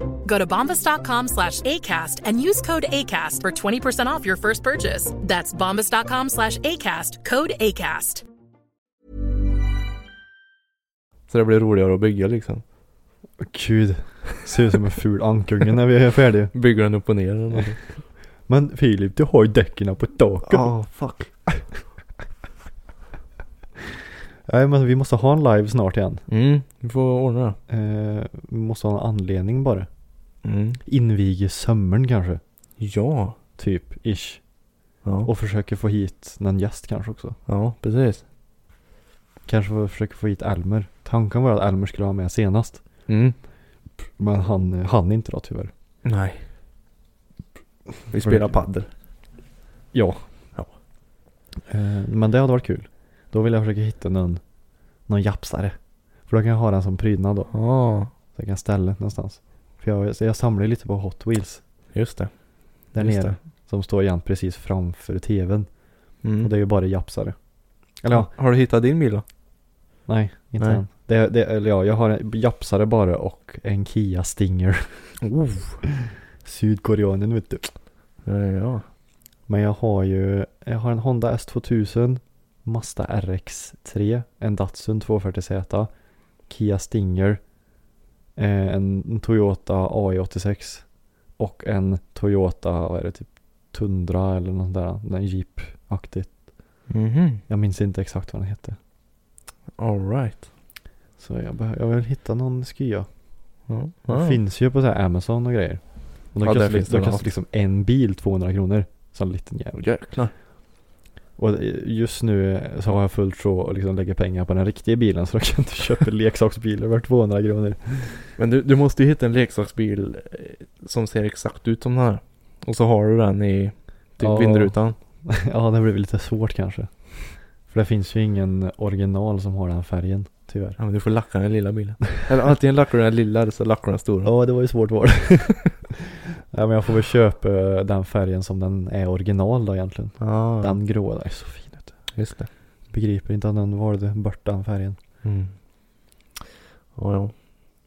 Go to bombas.com slash ACAST and use code ACAST for 20% off your first purchase. That's bombas.com slash ACAST, code ACAST. Så det blir roligare att bygga liksom. Åh, Gud, ser ut som en ful ankunge när vi är färdiga. Bygger den upp och ner eller något. Men Filip, du har ju däcken på taket. Ja, fuck. Nej men vi måste ha en live snart igen. Mm, vi får ordna det. Eh, vi måste ha en anledning bara. Mm. Inviga sömmern kanske. Ja. Typ, ish. Ja. Och försöker få hit någon gäst kanske också. ja, precis. Kanske få- försöker få hit Elmer. Tanken var att Elmer skulle vara med senast. Mm. Men han eh, hann inte då tyvärr. Nej. Vi spelar paddel. Ja. Ja. Eh, men det hade varit kul. Då vill jag försöka hitta någon, någon japsare. För då kan jag ha den som prydnad då. Ja, Så jag kan ställa den någonstans. För jag, så jag samlar ju lite på Hot Wheels. just det. Där Just nere. det. Som står jämt precis framför tvn. Mm. Och det är ju bara japsare. Eller ja, Har du hittat din bil då? nej, inte Nej. än. Det, det, eller ja, jag har en japsare bara och en Kia Stinger. Oh. Sydkoreanen vet du. Ja, ja. Men jag har ju, jag har en Honda S2000, Mazda RX3, en Datsun 240Z, Kia Stinger, eh, en Toyota AI86 och en Toyota, vad är det, typ Tundra eller något där, en Jeep-aktigt. Mhm. Jag minns inte exakt vad den hette. Alright. Så jag, behö- jag vill hitta någon skya. Ja. Den Ja. finns ju på så här Amazon och grejer. Och då Ja, där kostar, finns liksom, det då kostar allt. liksom en bil 200 kronor. Så en liten jävel. Jäklar. Och just nu så har jag fullt så att liksom lägga pengar på den riktiga bilen så då kan du köpa leksaksbilar för 200 kronor. Men du, du måste ju hitta en leksaksbil eh, som ser exakt ut som den här. Och så har du den i typ Ja. vindrutan. ja, det blir väl lite svårt kanske. För det finns ju ingen original som har den färgen, tyvärr. Ja men du får lacka den lilla bilen. Eller antingen lackar du den lilla eller så lackar du den stora. Ja, det var ju svårt val. Nej, men jag får väl köpa den färgen som den är original då egentligen. Ah, Den gråa där är så fin ut. just det. Begriper inte att någon valde bort den färgen. Mm. Ja, ja.